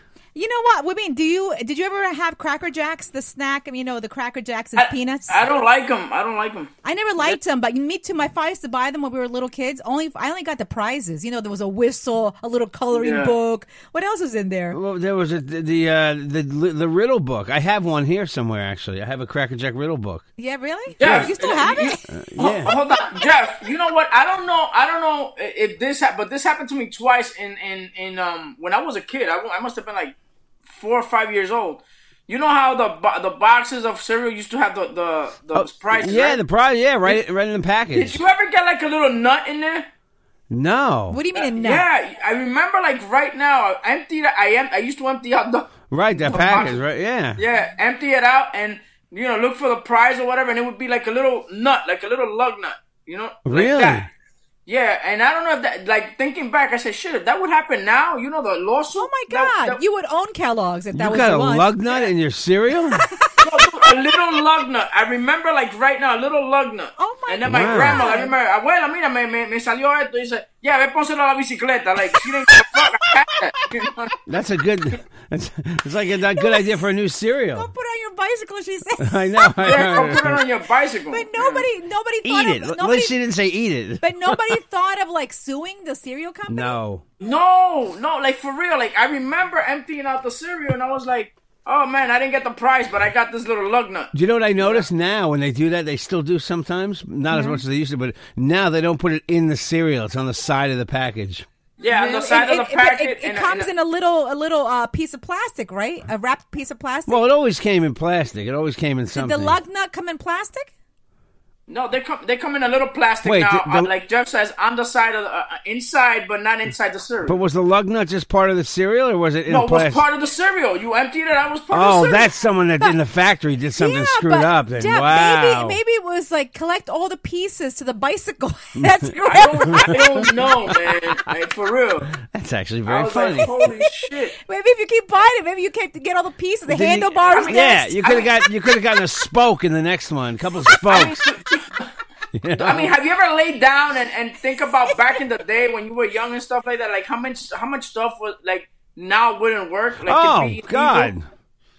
You know what? Women, do you did you ever have Cracker Jacks, the snack? I mean, you know, the Cracker Jacks is I- peanuts. I I, don't like them. I don't like them. never liked them, but me too. My father used to buy them when we were little kids. Only I only got the prizes. You know, there was a whistle, a little coloring Yeah. book. What else was in there? Well, there was a, the uh, the the riddle book. I have one here somewhere. Actually, I have a Cracker Jack riddle book. Yeah, really? Yeah. You still have it? Yeah. Hold on, Jeff. You know what? I don't know. I don't know i- if this, hap- but this happened to me twice. In in in um when I was a kid, I, wa- I must have been like four or five years old. You know how the bo- the boxes of cereal used to have the the the prices. Oh, yeah, right? the prize. Yeah, right, right in the Did package. you ever get like a little nut in there? No, What do you mean? a nut? Yeah, I remember like right now, I emptied. I am. I used to empty out the right that the package. box. Right, Yeah, empty it out and you know look for the prize or whatever, and it would be like a little nut, like a little lug nut. You know, like Really? that. Yeah, and I don't know if that. Like thinking back, I said, shit, if that would happen now, you know, the lawsuit. Oh my that- God! that- you would own Kellogg's if that you was got the a one. lug nut in your cereal. a little lug nut. I remember like right now, a little lug nut. Oh my And then Wow. my grandma, I remember, abuela, mira, me, me, me salió esto. Y said, yeah, ve pónselo a la bicicleta. Like she didn't give a fuck. I had that, you know? That's a good. It's, it's like a, a good idea for a new cereal. Don't put it on your bicycle, she said. I know. I Yeah, oh, go know. put it on your bicycle. But nobody, nobody thought Eat it. of At nobody. least she didn't say eat it. but nobody thought of like suing the cereal company. No. No, no, like for real. Like I remember emptying out the cereal, and I was like, "Oh man, I didn't get the prize, but I got this little lug nut." Do you know what I notice now when they do that? They still do sometimes, not as much as they used to, but now they don't put it in the cereal. It's on the side of the package. Yeah, on the It- side it, of the it- but packet. It, it and- comes and- in a little, a little uh, piece of plastic, right? A wrapped piece of plastic. Well, it always came in plastic. It always came in Did something. the lug nut come in plastic? no, they come. They come in a little plastic Wait, now. the- uh, the- like Jeff says, on the side of the, uh, uh, inside, but not inside the cereal. but was the lug nut just part of the cereal, or was it in no, it was plastic? part of the cereal. You emptied it. I was part of oh, the cereal. that's someone that in the factory did something yeah, screwed but up. Then Jeff, wow. maybe, maybe it was like collect all the pieces to the bicycle. That's I great. don't, I don't know, man. Like for real. That's actually I very was funny. like, holy shit. maybe if you keep buying it, maybe you can't get all the pieces, the Did you- handlebars. yeah, next. you could have got you could have gotten a spoke in the next one, a couple of spokes. I mean, have you ever laid down and, and think about back in the day when you were young and stuff like that? Like how much how much stuff was like now wouldn't work? Like it'd Oh be God! illegal? know?